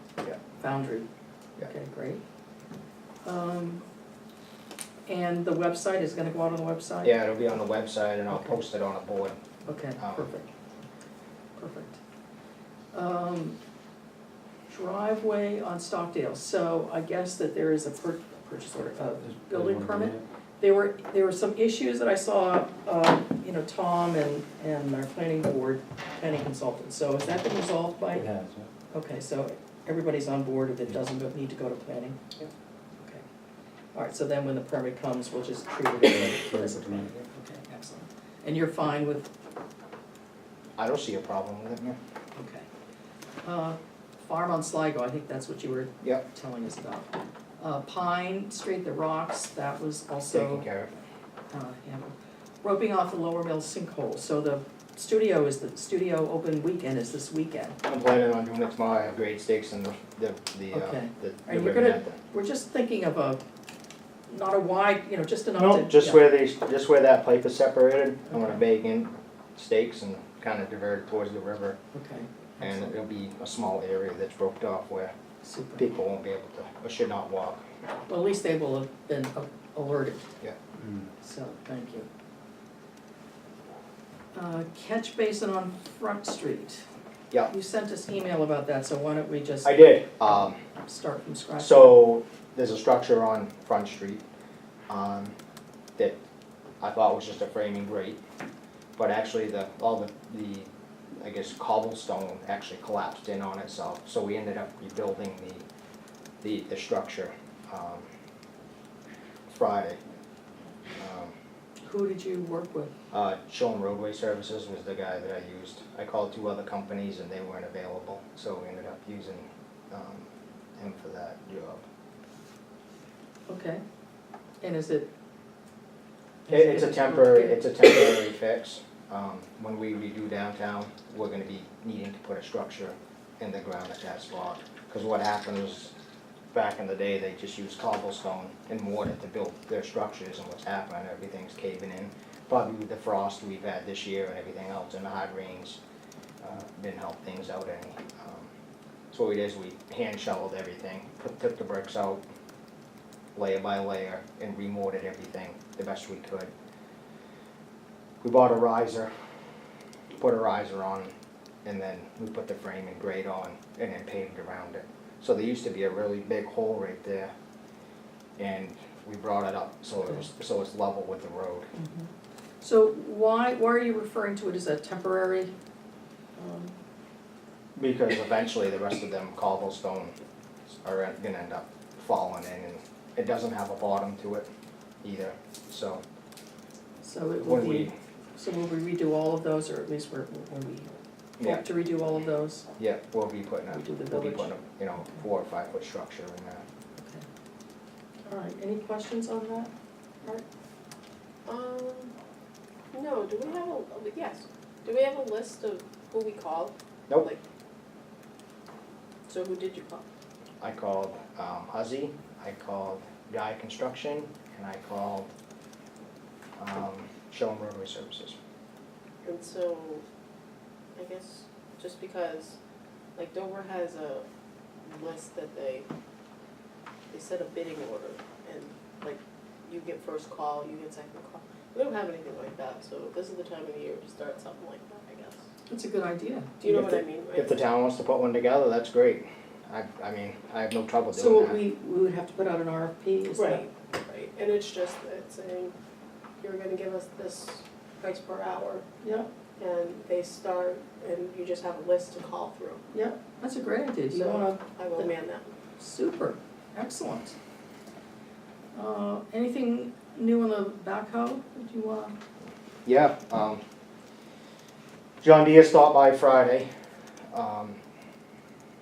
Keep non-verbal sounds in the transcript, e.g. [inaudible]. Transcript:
Yeah. Foundry. Yeah. Okay, great. Um, And the website is gonna go out on the website? Yeah, it'll be on the website and I'll Okay. post it on a board. Okay, Um, perfect. Perfect. Um, Driveway on Stockdale, so I guess that there is a pur- purchase order, uh, building permit? There were, there were some issues that I saw, uh, you know, Tom and, and our planning board, planning consultant, so has that been resolved by? It has, yeah. Okay, so everybody's on board if it doesn't go- need to go to planning? Yep. Okay. All right, so then when the permit comes, we'll just treat it Sure, as a it's not. permit. Okay, excellent. And you're fine with, I don't see a problem with it, no. okay. Uh, Farm on Sligo, I think that's what you were Yep, telling us about. Uh, Pine Street, the rocks, that was taken also care uh, handled. Roping off the Lower Mill sinkhole, so the studio is, the studio open weekend is this weekend. of. I'm planning on doing it tomorrow, I have grade stakes and the, the, the, uh, Okay. the- Are the you ribbon gonna- at the. We're just thinking of a, not a wide, you know, just enough to. No, just yeah. where they, just where that pipe is separated, I'm gonna Okay. bake in stakes and kind of divert it towards the river. Okay. And excellent. it'll be a small area that's roped off where Super. people won't be able to, or should not walk. Well, at least they will have been a- alerted, Mm. so thank you. Uh, Catch basin on Front Street. Yeah. You sent us email about that, so why don't we just I did, um, start from scratch? So, there's a structure on Front Street, um, that I thought was just a framing grate, but actually the, all the, the, I guess cobblestone actually collapsed in on itself, so we ended up rebuilding the, the, the structure, um, Friday. Um, Who did you work with? Uh, Shoal Roadway Services was the guy that I used, I called two other companies and they weren't available, so we ended up using, um, him for that job. Okay. And is it? It, it's is a it- temporary, it's a temporary [coughs] fix. Um, when we redo downtown, we're gonna be needing to put a structure in the ground at that spot. Cause what happened was, back in the day, they just used cobblestone and mortar to build their structures and what's happening, everything's caving in. Probably with the frost we've had this year and everything else and the hard rains, uh, didn't help things out any. Um, So what we did is we hand shoveled everything, put, took the bricks out, layer by layer and remortared everything the best we could. We bought a riser, put a riser on, and then we put the frame and grate on and then paved around it. So there used to be a really big hole right there. And we brought it up so it was, so it's level with the road. Mhm. So why, why are you referring to it as a temporary? um, Because eventually the rest of them cobblestone are gonna end up falling in and it doesn't have a bottom to it either. So So it will when we, be, so will we redo all of those, or at least we're, when we yeah. hope to redo all of those? Yeah, we'll be putting a, We do the we'll be village. putting a, you know, four or five foot structure in there. All right, any questions on that? Um, no, do we have a, yes, do we have a list of who we called? Nope. Like, So who did you call? I called, um, Huzzy, I called Guy Construction, and I called, um, Show 'em Roadway Services. And so, I guess, just because, like Dover has a list that they, they set a bidding order and like you get first call, you get second call. We don't have anything like that, so this is the time of the year to start something like that, I guess. That's a good idea. Do you know If what the- I mean, right? If the town wants to put one together, that's great. I, I mean, I have no trouble So doing what that. we, we would have to put out an RFP, is that? Right, right, and it's just, it's saying, you're gonna give us this price per hour, Yeah, and they start, and you just have a list to call through. yeah, that's a great idea, do you So- wanna, I will man that. super, excellent. Uh, anything new on the backhoe that you wanna, Yeah, um, John Deere stopped by Friday. Um,